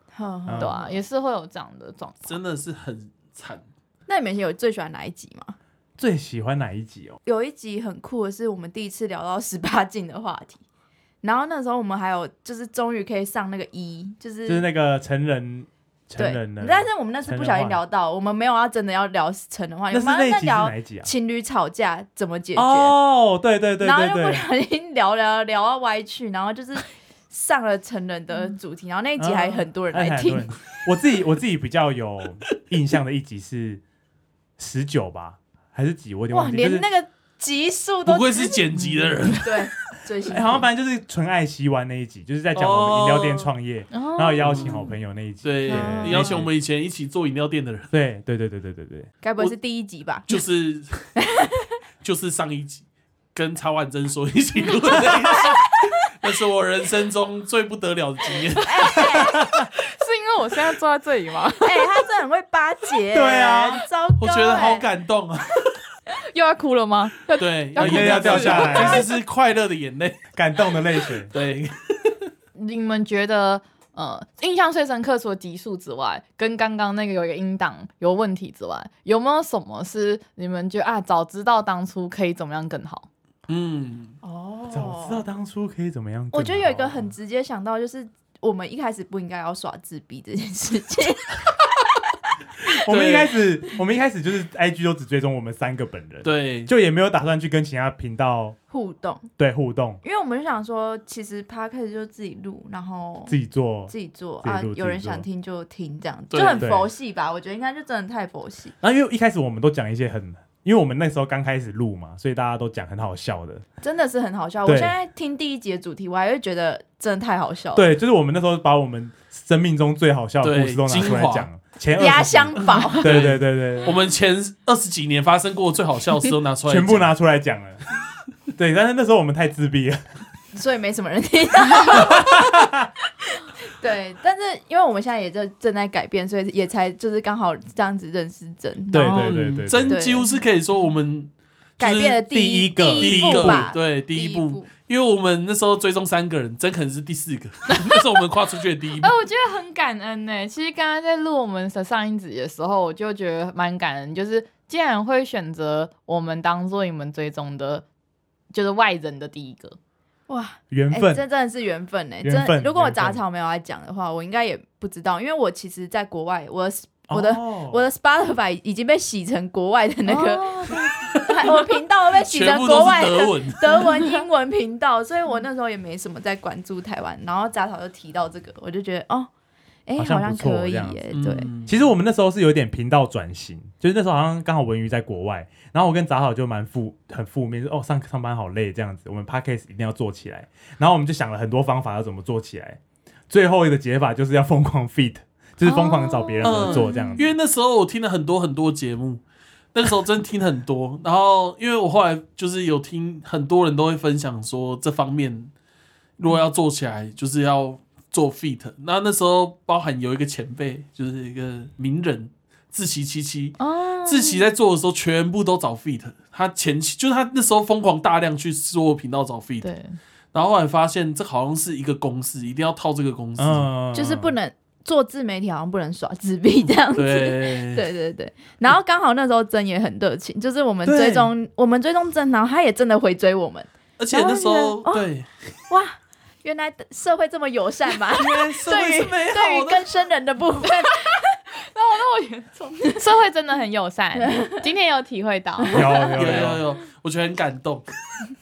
哼哼嗯对啊，也是会有这样的状况。真的是很惨，那你们有最喜欢哪一集吗？最喜欢哪一集 哦？有一集很酷的是，我们第一次聊到十八禁的话题，然后那时候我们还有就是终于可以上那个一，就是就是那个成人成对人的，，但是我们那次不小心聊到，我们没有要真的要聊成人话题，我那是们要在那一集是哪聊一集啊？情侣吵架怎么解决，哦，对对对然后对又不对，小心聊聊聊到歪去，然后就是上了成人的主题，然后那一集还很多人哎来很听多，人我自己我自己比较有印象的一集是十九吧，还是几？我有点哇，忘记。就连是那个集数都嗯不愧是剪辑的人，对最新哎好像反正就是纯爱西湾那一集，就是在讲我们饮料店创业，然后哦，邀请好朋友那一集。对嗯，你邀请我们以前一起做饮料店的人，对对对对对对对，该不会是第一集吧？就是就是上一集跟曹婉珍说一起录的那 一集，那是我人生中最不得了的经验。是因为我现在坐在这里吗？ 哎、他真的很会巴结， 对啊，糟糕、我觉得好哎感动啊！ 又要哭了吗？要 对，要哭眼泪要掉下来其实是快乐的眼泪。感动的泪水。对，你们觉得呃，印象最深刻除了集数之外，跟刚刚那个有一个音档有问题之外，有没有什么是你们觉得啊，早知道当初可以怎么样更好？嗯，哦，早知道当初可以怎么样哦更好？我觉得有一个很直接想到，就是我们一开始不应该要耍自闭这件事情。 我们一对开始，我们一开始就是 IG 都只追踪我们三个本人，，对，就也没有打算去跟其他频道互动，对互动，因为我们就想说，其实 p o d c a s 就自己录，然后自己做。自己做自己啊录，有人自己做想听就听，这样对就很对佛系吧？我觉得应该就真的太佛系。然后因为一开始我们都讲一些很，因因为我们那时候刚开始录嘛，所以大家都讲很好笑的。真的是很好笑。我对现在听第一集的主题，我还会觉得真的太好笑了。对，就是我们那时候把我们生命中最好笑的故事都拿对出来精华讲，前二压十集箱宝，对对对对， 我们前二十几年发生过最好笑的事都拿出来，全部。拿出来讲了。对，但是那时候我们太自闭了，所以没什么人听。 对，但是因为我们现在也就正在改变，所以也才就是刚好这样子认识真。对然后对对对对真几乎是可以说我们改变了就是第一个第第一一步个吧，，对第第一步，，因为我们那时候追踪三个人，真可能是第四个， 那是我们跨出去 的第一哦步哎、。我觉得很感恩呢、其实刚刚在录我们的上一集的时候，我就觉得蛮感恩，就是竟然会选择我们当做你们追踪的，就是外人的第一个。哇，缘哎，分这真的是缘分哎、缘真分如果我缘分杂草没有来讲的话，我应该也不知道，因为我其实在国外，我的 s- 我的、哦我的 Spotify 已经被洗成国外的那个，哦 我频道被洗全成部国都外是的德文，德文、英文频道，所以我那时候也没什么在关注台湾。然后杂草就提到这个，我就觉得哦，哎、好好像像不错可以这样耶、 对。嗯其实我们那时候是有点频道转型，就是那时候好像刚好文娱在国外，然后我跟杂好就蛮负很负面，说哦上上班好累这样子，我们 podcast 一定要做起来。然后我们就想了很多方法要怎么做起来，最后一个解法就是要疯狂 fit，就是疯狂地找别人哦嗯合作这样子。因为那时候我听了很多很多节目，那个时候真听很多。然后因为我后来就是有听很多人都会分享说这方面，如果要做起来，就是要做 fit。那那时候包含有一个前辈，就是一个名人自奇七七，嗯哦自奇在做的时候全部都找 fit。他前期就是他那时候疯狂大量去做频道找 fit，对， 然后后来发现这好像是一个公式，一定要套这个公式。嗯就是不能做自媒体，好像不能耍自闭这样子。对嗯对对对，然后刚好那时候真也很热情，就是我们对追踪我们追踪真，然后他也真的回追我们，而且那时候然后就觉得哦对。哇，原来社会这么友善嘛！对 对于于美对好于的。更生人的部分，社会真的很友善，今天有体会到。有有 有有有，有，我觉得很感动。